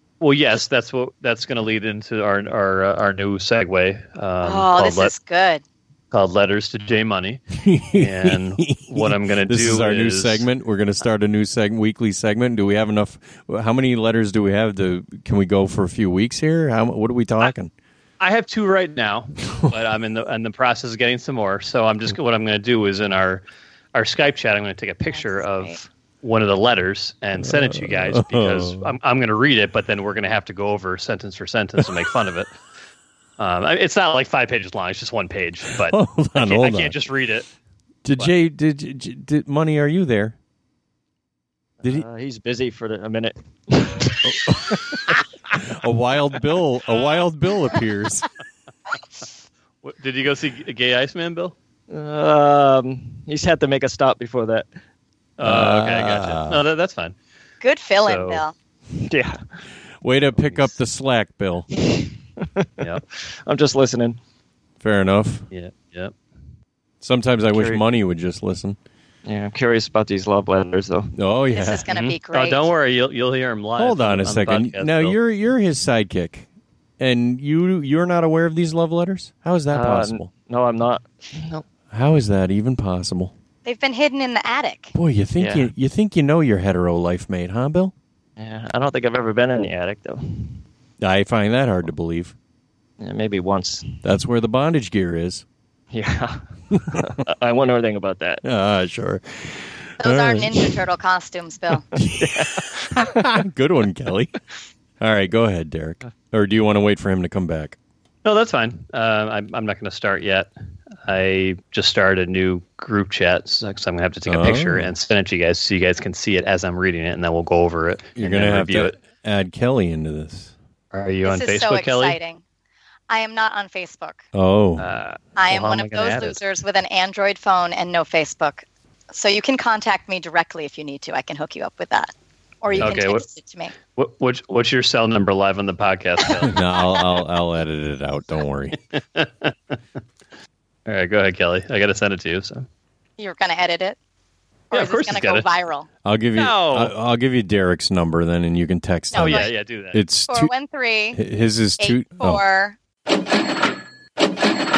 Well, yes, that's what that's going to lead into our our uh, our new segue. Um, oh, this let- is good. called Letters to J Money, and what I'm going to do This is our new is- segment. We're going to start a new segment, weekly segment. Do we have enough? How many letters do we have? To can we go for a few weeks here? How what are we talking? I have two right now, but I'm in the in the process of getting some more. So I'm just what I'm going to do is in our our Skype chat, I'm going to take a picture That's of great. one of the letters and send it to you Oh. guys because I'm I'm going to read it, but then we're going to have to go over sentence for sentence and make fun of it. Um, I- it's not like five pages long; it's just one page. But Hold I on, can't, hold I can't on. just read it. Did Jay? Did, did, did money? Are you there? Did he? Uh, he's busy for the, a minute. A wild bill. A wild bill appears. What, did you go see G- Gay Iceman, Bill? Um, he's had to make a stop before that. Uh, okay, I gotcha. Ah. No, that, that's fine. Good fill in, So- Bill. Yeah, Way to pick up the slack, Bill. Yep. I'm just listening. Fair enough. Yeah, yep. Sometimes I wish Carrie- money would just listen. Yeah, I'm curious about these love letters though. Oh yeah. This is going to be Oh, great. don't worry, you'll you'll hear him live. Hold on a the second. podcast, now Bill. you're you're his sidekick, and you you're not aware of these love letters. How is that Uh, possible? no, I'm not. How is that even possible? They've been hidden in the attic. Boy, you think Yeah. you you think you know your hetero life mate, huh, Bill? Yeah, I don't think I've ever been in the attic though. I find that hard to believe. Yeah, maybe once. That's where the bondage gear is. Yeah, I- I won't know anything about that. Ah, sure. Those are Alright. Ninja Turtle costumes, Bill. Good one, Kelly. All right, go ahead, Derek. Or do you want to wait for him to come back? no, that's fine. Uh, I'm I'm not going to start yet. I just started a new group chat, so so I'm going to have to take a Oh. picture and send it to you guys so you guys can see it as I'm reading it, and then we'll go over it. You're and going then to have review to it. add Kelly into this. Are you on this Facebook, is so Kelly? exciting. I am not on Facebook. Oh, Uh. Uh, I am Well, how one am I of gonna those add it? losers with an Android phone and no Facebook. So you can contact me directly if you need to. I can hook you up with that. Or you Okay, can what- text it to me. What, what's what's your cell number live on the podcast? Bill? no, I'll, I'll I'll edit it out. Don't worry. All right, go ahead, Kelly. I got to send it to you. So You're going to edit it? Or Yeah, is of course this he's going to got go it. viral? I'll give you No. I'll, I'll give you Derek's number then, and you can text No, him. oh yeah, but- yeah, do that. It's two, 413 his is two. Oh, 84.